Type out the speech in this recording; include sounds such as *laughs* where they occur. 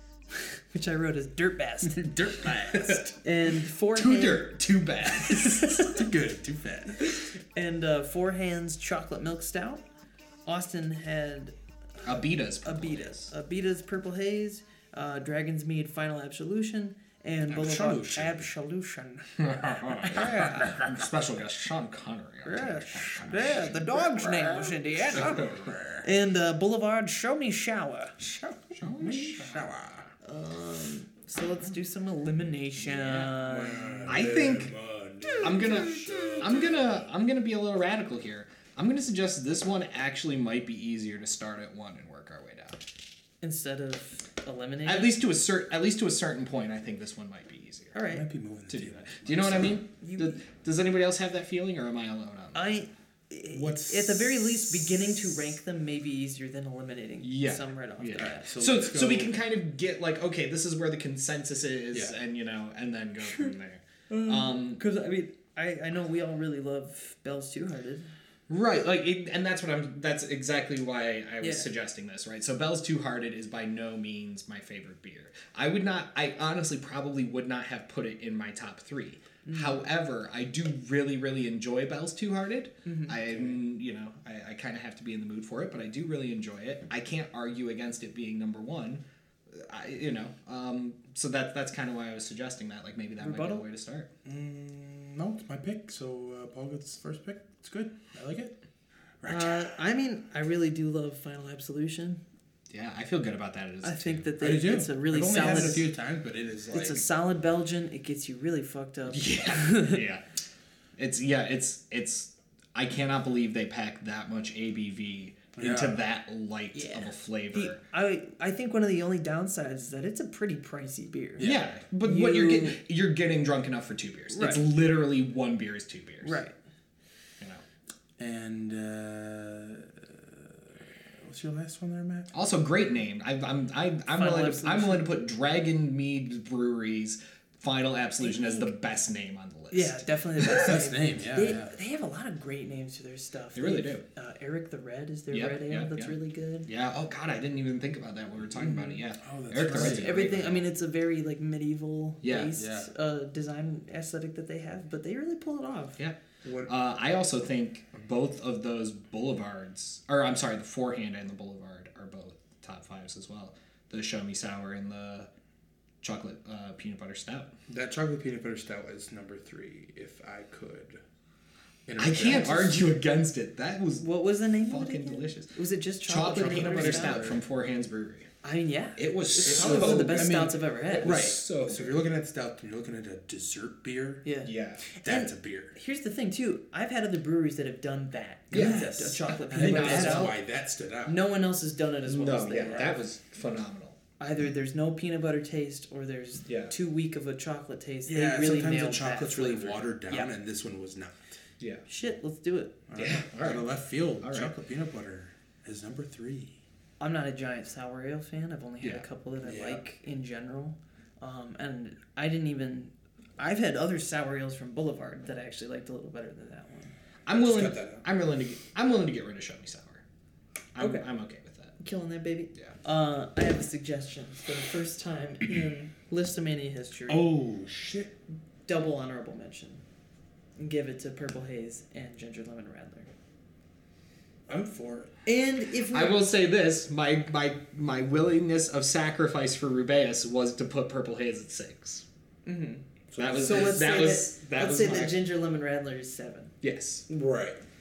which I wrote as *laughs* Dirt Bastard, Dirt blast. and *laughs* Four too Hand- dirt. Too bad. *laughs* too good. Too bad. and uh, Four Hands Chocolate Milk Stout. Austin had Abita's. Abita's. Abita's Purple Haze, uh, Dragon's Mead Final Absolution, and Boulevard Absolution. *laughs* Absolution. Special guest Sean Connery. Yes. Yeah, the dog's name was Indiana. *laughs* and uh, Boulevard Show Me Shower. So let's do some elimination. I think I'm gonna I'm gonna I'm gonna be a little radical here. I'm gonna suggest this one actually might be easier to start at one and work our way down. Instead of eliminating. At least to a certain at least to a certain point, I think this one might be easier All right. Be moving to do that. Do you know what I mean? Does, does anybody else have that feeling, or am I alone on? that? I. What's- At the very least, beginning to rank them may be easier than eliminating Yeah. some right off Yeah. the bat. So So so, let's we go- can kind of get like okay, this is where the consensus is, Yeah. and you know, and then go from there. Um, Because I mean, I, I know we all really love Bell's Two Hearted. Right, like, it, and that's what I'm. That's exactly why I was Yeah. suggesting this, right? So, Bell's Two Hearted is by no means my favorite beer. I would not. I honestly probably would not have put it in my top three. Mm. However, I do really, really enjoy Bell's Two Hearted. Mm-hmm. I, mm, you know, I, I kind of have to be in the mood for it, but I do really enjoy it. I can't argue against it being number one. uh, I, you know, um, so that that's kind of why I was suggesting that. Like, maybe that might Rebuttal? be the way to start. No, it's my pick. So uh, Paul gets first pick. It's good. I like it. Uh, I mean, I really do love Final Absolution. Yeah, I feel good about that. As I a think two. that they, it's a really I've only solid. had it a few times, but it is like It's a solid Belgian. It gets you really fucked up. Yeah, *laughs* yeah. It's yeah, it's it's. I cannot believe they packed that much ABV into Yeah. that light of Yeah. a flavor. The- I I think one of the only downsides is that it's a pretty pricey beer. yeah. but what you're You- getting, you're getting drunk enough for two beers. It's Right. literally one beer is two beers. Right. You know. And uh, what's your last one there, Matt? Also, great name. I, I'm I, I'm Final willing to, I'm Absolution. willing to put Dragon Mead Breweries Final Absolution as the best name on the list. Yeah, definitely. The best That's name. name. Yeah, They, yeah. they have a lot of great names to their stuff. They really They've- Uh, Eric the Red is their Yep, red ale. yep, that's yep. really good. Yeah. Oh God, I didn't even think about that when we were talking about it. Yeah. Oh, that's Eric the right. Red's a great everything name. i mean it's a very like medieval Yeah, based yeah. Uh, design aesthetic that they have but they really pull it off Yeah. What- Uh, I also think both of those boulevards, or I'm sorry, the forehand and the boulevard are both top fives as well. The show me sour and the chocolate uh, peanut butter stout. That chocolate peanut butter stout is number three. If I could. I can't argue against it. That was what was the name of it Fucking again? delicious. was it just chocolate, chocolate, peanut butter stout from Four Hands Brewery. i mean yeah It was it's so probably one of the best I mean, stouts i've ever had Right. So Oh, So, if you're looking at stout, and you're looking at a dessert beer. yeah yeah. That's a beer. here's the thing too i've had other breweries that have done that Yes. concept, a chocolate I think peanut butter that's stout why that stood out. no one else has done it as well as No, they yeah, have. that was phenomenal. either there's no peanut butter taste or there's Yeah. too weak of a chocolate taste Yeah, they really sometimes the nailed chocolate's that really flavor. watered down, Yeah. and this one was not. Yeah. shit let's do it Yeah. All Out right. of left field, right. chocolate peanut butter is number three. I'm not a giant sour ale fan. I've only had Yeah. a couple that I Yeah. like in general, um, and I didn't even. I've had other sour ales from Boulevard that I actually liked a little better than that one. I'm willing. cut that out. I'm willing to. Get, I'm willing to get rid of show me sour. I'm, Okay. I'm okay with that. Killing that baby. Yeah. Uh, I have a suggestion for the first time in Listomania history. Oh shit! Double honorable mention. Give it to Purple Haze and Ginger Lemon Radler. I'm for it. And if we, I will say this: my my my willingness of sacrifice for Rubeus was to put Purple Haze at 6 Mm-hmm. That was so let's that say was that, that, let's was say my, that Ginger Lemon Radler is seven. yes, Right.